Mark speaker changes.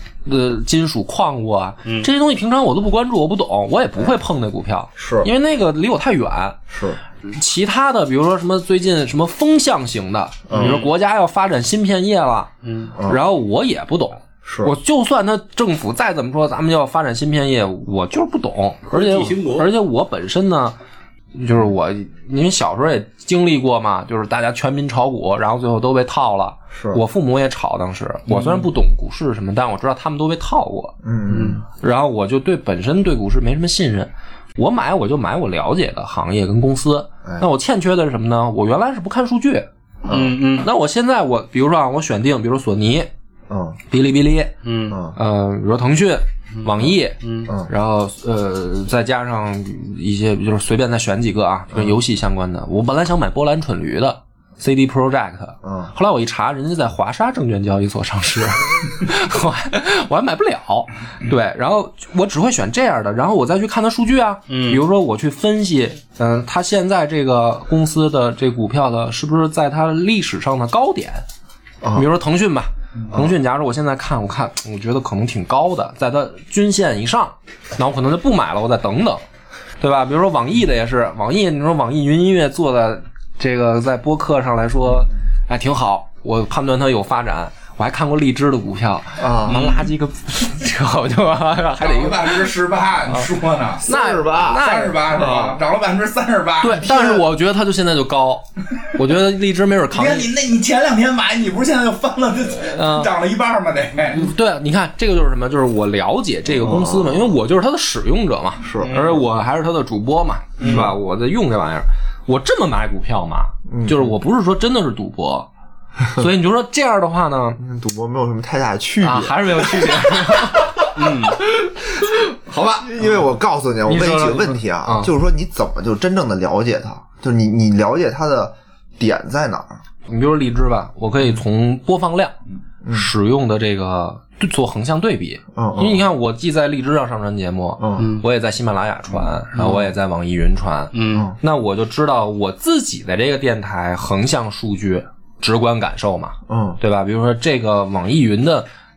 Speaker 1: 呃金属矿物啊，
Speaker 2: 嗯。
Speaker 1: 这些东西平常我都不关注，我不懂，我也不会碰那股票，
Speaker 3: 是。
Speaker 1: 因为那个离我太远。
Speaker 3: 是，
Speaker 1: 其他的，比如说什么最近什么风向型的，比如说国家要发展芯片业了，
Speaker 2: 嗯。
Speaker 1: 然后我也不懂。
Speaker 3: 是。
Speaker 1: 我就算他政府再怎么说，咱们要发展芯片业，我就是不懂，而且而且我本身呢，就是我因为小时候也经历过嘛，就是大家全民炒股，然后最后都被套了。
Speaker 3: 是
Speaker 1: 我父母也炒，当时我虽然不懂股市什么，但我知道他们都被套过，
Speaker 3: 嗯嗯
Speaker 1: 然后我就对本身对股市没什么信任。我买我就买我了解的行业跟公司
Speaker 3: 哎。
Speaker 1: 那我欠缺的是什么呢？我原来是不看数据，
Speaker 2: 嗯嗯
Speaker 1: 那我现在我比如说啊，我选定，比如索尼、
Speaker 3: 嗯。
Speaker 1: 哔哩哔哩，
Speaker 2: 嗯。
Speaker 3: 嗯
Speaker 1: 呃，比如说腾讯、网易，
Speaker 2: 嗯。
Speaker 3: 嗯。
Speaker 1: 然后呃，再加上一些，就是随便再选几个啊，跟游戏相关的。我本来想买波兰蠢驴的 CD Project，
Speaker 3: 嗯。
Speaker 1: 后来我一查，人家在华沙证券交易所上市，我还我还买不了。对，然后我只会选这样的，然后我再去看它数据啊，
Speaker 2: 嗯。
Speaker 1: 比如说我去分析，嗯、它现在这个公司的这股票的是不是在它历史上的高点？
Speaker 3: 啊。
Speaker 1: 比如说腾讯吧，腾讯，假如我现在看，我看我觉得可能挺高的，在它均线以上，那我可能就不买了，我再等等，对吧？比如说网易的也是，网易，你说网易云音乐做的这个在播客上来说还挺好，我判断它有发展。我还看过荔枝的股票
Speaker 3: 啊
Speaker 1: 妈垃圾个，这我就还得
Speaker 4: 一个百分之十八，你说呢？
Speaker 1: 那
Speaker 3: 38
Speaker 1: 那
Speaker 4: 三十八是吧？涨了百分之三十八。
Speaker 1: 对，但是我觉得它就现在就高，我觉得荔枝没准扛
Speaker 4: 你看你那，你前两天买，你不是现在就翻了，
Speaker 1: 嗯
Speaker 4: 这涨了一半吗？得。
Speaker 1: 对，你看这个就是什么？就是我了解这个公司嘛，因为我就是它的使用者嘛，
Speaker 3: 是
Speaker 1: 而且我还是它的主播嘛，是吧？我在用这玩意儿，我这么买股票嘛，就是我不是说真的是赌博，所以你就说这样的话呢，
Speaker 3: 嗯，赌博没有什么太大的区别，
Speaker 1: 啊，还是没有区别。嗯。
Speaker 3: 好吧？因为我告诉你，我问
Speaker 1: 你
Speaker 3: 几个问题啊
Speaker 1: 啊，
Speaker 3: 就是说你怎么就真正的了解它？就是你你了解它的点在哪儿？
Speaker 1: 你比如说荔枝吧，我可以从播放量、使用的这个做横向对比，
Speaker 3: 嗯
Speaker 1: 因为你看我既在荔枝上上传节目，
Speaker 3: 嗯。
Speaker 1: 我也在喜马拉雅传，然后我也在网易云传，
Speaker 2: 嗯。
Speaker 1: 那我就知道我自己的这个电台横向数据直观感受嘛，
Speaker 3: 嗯
Speaker 1: 对吧？比如说这个网易云的